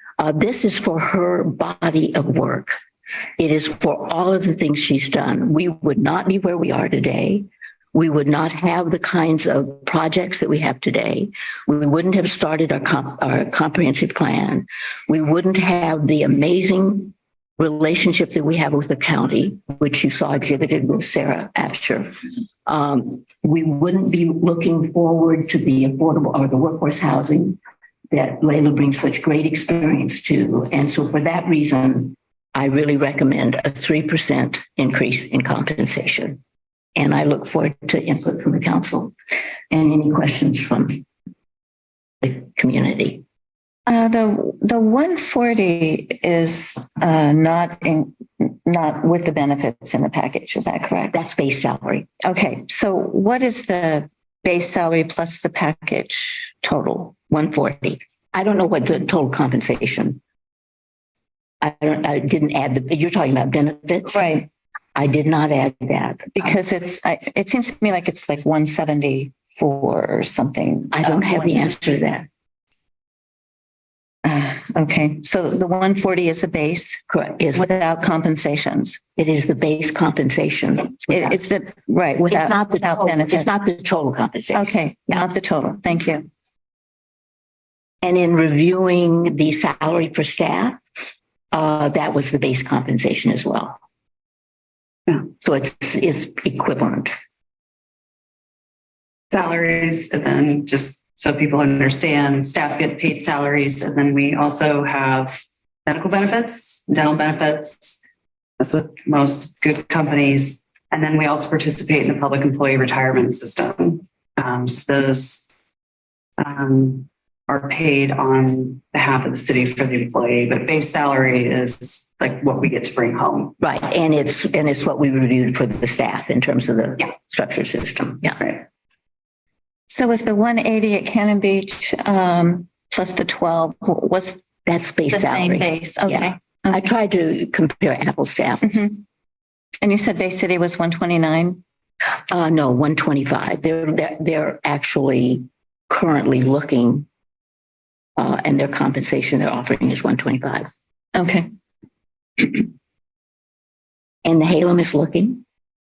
Uh, this is for her body of work. It is for all of the things she's done. We would not be where we are today. We would not have the kinds of projects that we have today. We wouldn't have started our, comp- our comprehensive plan. We wouldn't have the amazing relationship that we have with the county, which you saw exhibited with Sarah Absher. Um, we wouldn't be looking forward to the affordable or the workforce housing that Layla brings such great experience to. And so for that reason, I really recommend a 3% increase in compensation. And I look forward to input from the council and any questions from the community. Uh, the, the one forty is, uh, not in, not with the benefits in the package, is that correct? That's base salary. Okay, so what is the base salary plus the package total? 140. I don't know what the total compensation. I don't, I didn't add the, you're talking about benefits? Right, I did not add that. because it's, I, it seems to me like it's like one seventy-four or something. I don't have the answer to that. Uh, Okay, so the one forty is the base Correct. Is, without compensations. it is the base compensation. It, it's the, right, It's without, not the, without total- it's benefits. not the total compensation. Okay, Yeah. not the total, thank you. And in reviewing the salary for staff, uh, that was the base compensation as well. Yeah. So it's, it's equivalent. salaries and then just so people understand, staff get paid salaries and then we also have medical benefits, dental benefits. That's with most good companies. And then we also participate in the public employee retirement system. Um, so those um, are paid on behalf of the city for the employee, but base salary is like what we get to bring home. Right. And it's, and it's what we reviewed for the staff in terms of Yeah. the structure system. Yeah. Right. So was the one eighty at Cannon Beach, um, plus the twelve, was That's base the same salary. base? Okay. I tried to compare apples to apples. Mhm. And you said Bay City was one twenty-nine? Uh, no, 125. They're, they're, they're actually currently looking, uh, and their compensation they're offering is 125. Okay. And the Halem is looking.